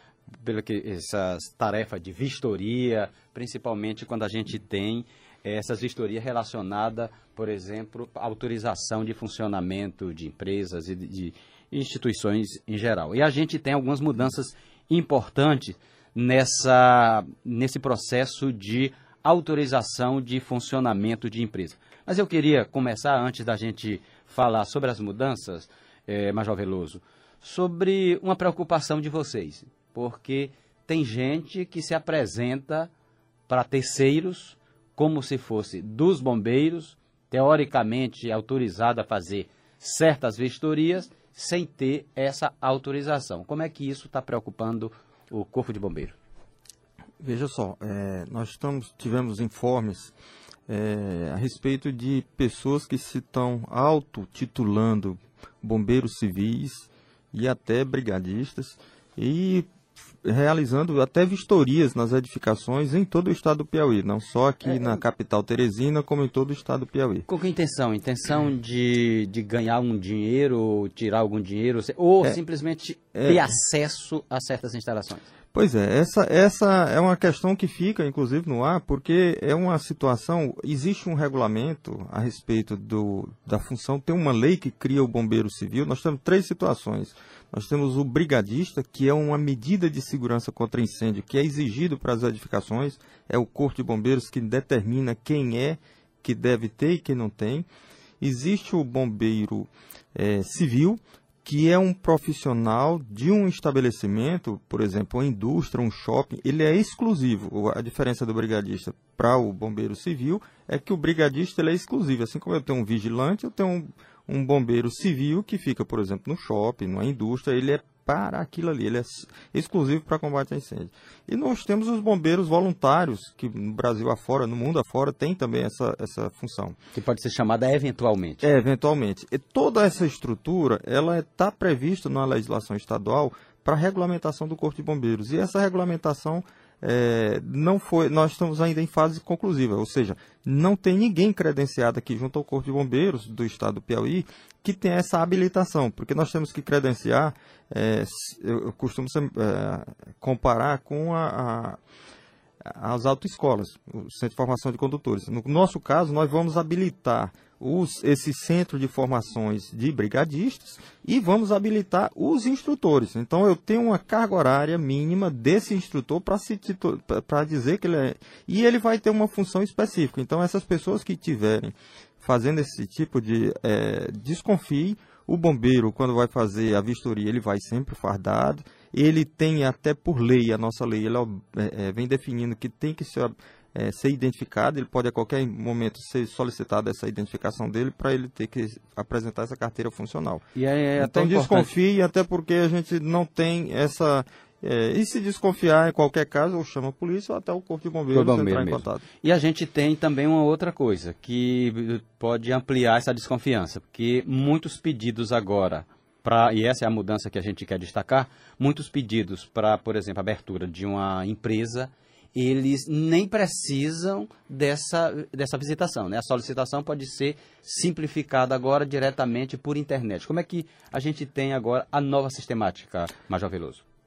pela que, essa tarefa de vistoria, principalmente quando a gente tem essas vistorias relacionadas, por exemplo, à autorização de funcionamento de empresas e de, de instituições em geral. E a gente tem algumas mudanças importantes nessa, nesse processo de autorização de funcionamento de empresa. Mas eu queria começar, antes da gente falar sobre as mudanças, é, Major Veloso, sobre uma preocupação de vocês, porque tem gente que se apresenta para terceiros como se fosse dos bombeiros, teoricamente autorizado a fazer certas vistorias, sem ter essa autorização. Como é que isso está preocupando o Corpo de Bombeiros? Veja só, é, nós estamos, tivemos informes é, a respeito de pessoas que se estão autotitulando bombeiros civis e até brigadistas e realizando até vistorias nas edificações em todo o estado do Piauí, não só aqui é, na capital Teresina, como em todo o estado do Piauí. Com que intenção? Intenção de, de ganhar um dinheiro, tirar algum dinheiro, ou é, simplesmente é, ter acesso a certas instalações? Pois é, essa, essa é uma questão que fica, inclusive, no ar, porque é uma situação. Existe um regulamento a respeito do, da função, tem uma lei que cria o bombeiro civil. Nós temos três situações. Nós temos o brigadista, que é uma medida de segurança contra incêndio que é exigido para as edificações. É o Corpo de Bombeiros que determina quem é que deve ter e quem não tem. Existe o bombeiro é, civil, que é um profissional de um estabelecimento, por exemplo, uma indústria, um shopping, ele é exclusivo. A diferença do brigadista para o bombeiro civil é que o brigadista ele é exclusivo. Assim como eu tenho um vigilante, eu tenho um, um bombeiro civil que fica, por exemplo, no shopping, numa indústria, ele é para aquilo ali, ele é exclusivo para combate a incêndio. E nós temos os bombeiros voluntários, que no Brasil afora, no mundo afora, tem também essa, essa função. Que pode ser chamada eventualmente. É, eventualmente. E toda essa estrutura, ela está prevista na legislação estadual para a regulamentação do Corpo de Bombeiros. E essa regulamentação é, não foi, nós estamos ainda em fase conclusiva, ou seja, não tem ninguém credenciado aqui junto ao Corpo de Bombeiros do Estado do Piauí que tenha essa habilitação, porque nós temos que credenciar, é, eu costumo é, comparar com a, a, as autoescolas, o Centro de Formação de Condutores. No nosso caso, nós vamos habilitar os, esse centro de formações de brigadistas e vamos habilitar os instrutores. Então eu tenho uma carga horária mínima desse instrutor para dizer que ele é. E ele vai ter uma função específica. Então essas pessoas que estiverem fazendo esse tipo de. É, desconfie. O bombeiro, quando vai fazer a vistoria, ele vai sempre fardado. Ele tem até por lei, a nossa lei, ela é, é, vem definindo que tem que ser é, ser identificado, ele pode a qualquer momento ser solicitado essa identificação dele para ele ter que apresentar essa carteira funcional. E é, é então desconfie, até porque a gente não tem essa. É, e se desconfiar em qualquer caso, ou chama a polícia ou até o Corpo de Bombeiros bombeiro entrar em mesmo. contato. E a gente tem também uma outra coisa que pode ampliar essa desconfiança, porque muitos pedidos agora Pra, e essa é a mudança que a gente quer destacar, muitos pedidos para, por exemplo, abertura de uma empresa eles nem precisam dessa, dessa visitação. Né? A solicitação pode ser simplificada agora diretamente por internet. Como é que a gente tem agora a nova sistemática, Major Veloso?